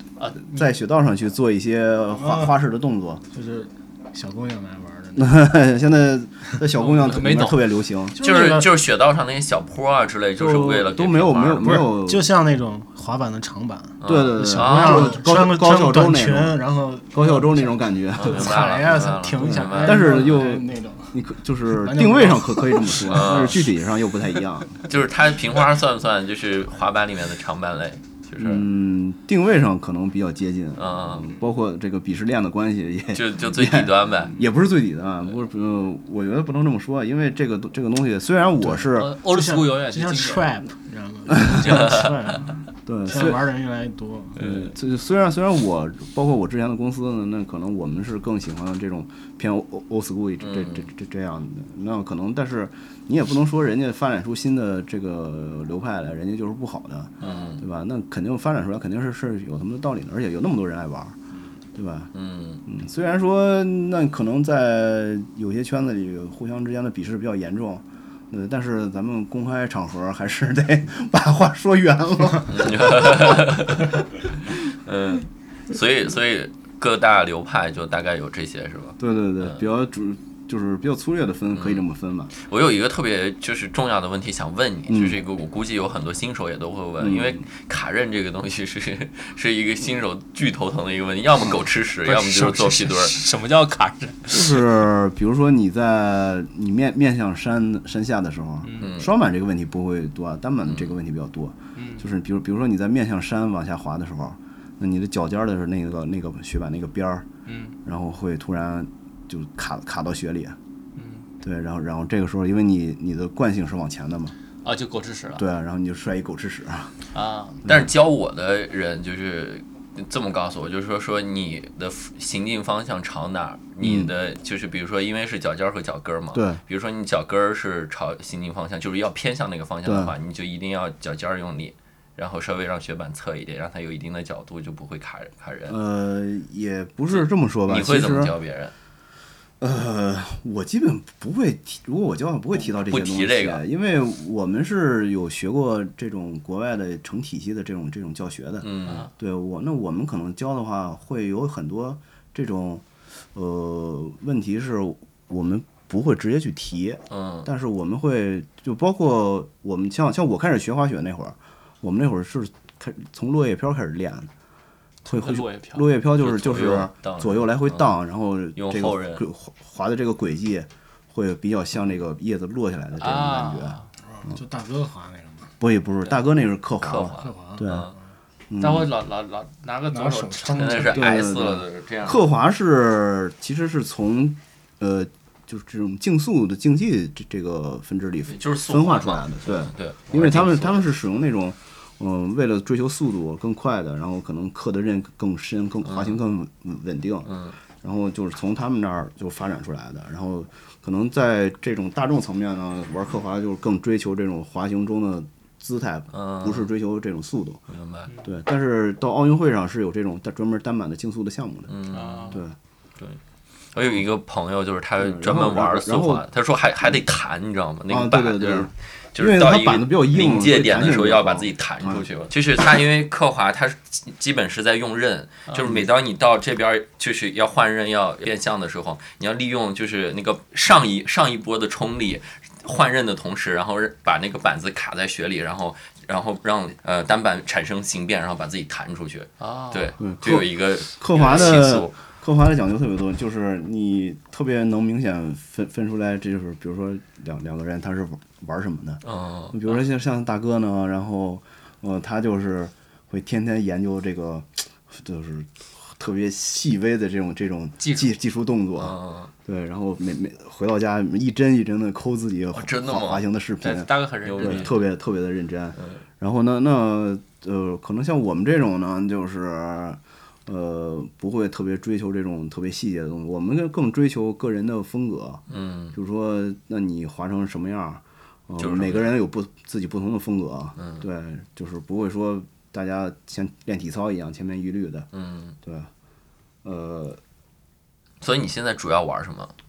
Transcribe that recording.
啊，在雪道上去做一些花啊花式的动作。 就是小姑娘们爱玩的那个，现在在小哦姑娘里没面懂特别流行，就那是个就是雪道上那些小坡啊之类，就是为了给都没有平滑没有嘛没有，就像那种滑板的长板，啊对对对小啊姑娘高穿个高穿校个周短那裙，种然后高校周那种感觉。啊明白踩了呀明白了停一下明白，了但是又那种 你可就是完全定不位一上样可可以这么说，啊但是具体上又不太一样。就是它平花算不算就是滑板里面的长板类？就是嗯，定位上可能比较接近，嗯，包括这个鄙视链的关系也就就最底端呗。也不是最底的啊，不是，不是我觉得不能这么说，啊因为这个东这个东西，虽然我是呃 old 就像 school 永远就是像经典。 trap，你知道 吗？就像 trap，对，现虽在玩的人越来越多，呃虽虽然虽然我包括我之前的公司呢，那可能我们是更喜欢这种偏 old old school 这这这这这样的，那可能但是你也不能说人家发展出新的这个流派来，人家就是不好的，嗯对吧？那肯定发展出来肯定是是有他们的道理的，而且有那么多人爱玩儿，对吧？嗯嗯，虽然说那可能在有些圈子里互相之间的鄙视比较严重，呃，但是咱们公开场合还是得 把话说圆了。 嗯，所以所以各大流派就大概有这些是吧？对对对，比较主就是比较粗略的分，可以这么分吧。我有一个特别就是重要的问题想问你，就是一个我估计有很多新手也都会问，因为卡刃这个东西是 是一个新手巨头疼的一个问题，要么狗吃 屎，要么就是做屁墩儿。什么叫卡着？就是比如说你在你面面向山山下的时候，嗯双板这个问题不会多，啊单板这个问题比较多。嗯就是比如比如说你在面向山往下滑的时候，那你的脚尖儿的是那个那个雪板那个边儿，嗯然后会突然就卡卡到雪里。嗯，对，然后然后这个时候，因为你你的惯性是往前的嘛，啊，就狗吃屎了对啊，然后你就摔一狗吃屎，啊！但是教我的人就是这么告诉我，就是说说你的行进方向朝哪儿，你的就是比如说，因为是脚尖儿和脚跟儿嘛，对，比如说你脚跟儿是朝行进方向，就是要偏向那个方向的话，你就一定要脚尖儿用力。然后稍微让雪板侧一点，让它有一定的角度，就不会卡人卡人。呃，也不是这么说吧。你其会怎么实，教别人？呃，我基本不会提，如果我教，不会提到这些不东提西，这个因为我们是有学过这种国外的成体系的这种这种教学的。嗯，对我，那我们可能教的话，会有很多这种，呃，问题是我们不会直接去提，嗯但是我们会就包括我们像像我开始学滑雪那会儿，我们那会儿是开从落叶飘开始练的，会会落叶飘落叶飘就是就左就是右荡左右来回嗯荡，然后用这后刃个滑滑的这个轨迹会比较像那个叶子落下来的这种感觉。啊，就大哥滑那个嘛，不也不是，大哥那是刻刻滑滑吧？快。滑。啊对，嗯，嗯但我老老老拿个左拿手撑撑真的着是对 S 对了的这样。刻滑是其实是从呃就是这种竞速的竞技这这个分支里就是速分化滑出来的嘛，对。对，因为他我们是这他么们是使用那种，嗯、为了追求速度更快的，然后可能刻的刃更深，更滑行更稳稳定，嗯然后就是从他们那儿就发展出来的。然后可能在这种大众层面呢，玩刻滑就是更追求这种滑行中的姿态，嗯不是追求这种速度。明白，对，但是到奥运会上是有这种专门单板的竞速的项目的。嗯，啊，对，我有一个朋友，就是他嗯专门然玩后速然滑，他说还还得弹，你知道吗？那啊个对板对就对是就因是为到它一板子个比较硬临界对点弹的性时候比较要把高啊自己弹出去嘛。就是他因为刻滑，他是基基本是在用刃，就是每当你到这边儿就是要换刃要变向的时候，你要利用就是那个上一上一波的冲力。换刃的同时，然后把那个板子卡在雪里，然后，然后让呃单板产生形变，然后把自己弹出去。啊，对嗯，就有一个刻有滑一个系的数刻滑的讲究特别多，就是你特别能明显分分出来，这就是比如说两两个人他是玩玩什么的。嗯比如说像像大哥呢，然后呃，他就是会天天研究这个，就是特别细微的这种这种技技术技术动作，嗯，对，然后每每回到家一针一针的抠自己滑、哦真的吗滑行的视频对，，大哥很认有真对对，点的，特别特别的认真。然后呢，那呃，可能像我们这种呢，就是。呃，不会特别追求这种特别细节的东西，我们更追求个人的风格。嗯就是说，那你划成什么样儿，呃，就是每这个样嗯人有不自己不同的风格，对，就是不会说大家像练体操一样千篇一律的，嗯，对，呃，所以你现在主要玩什么？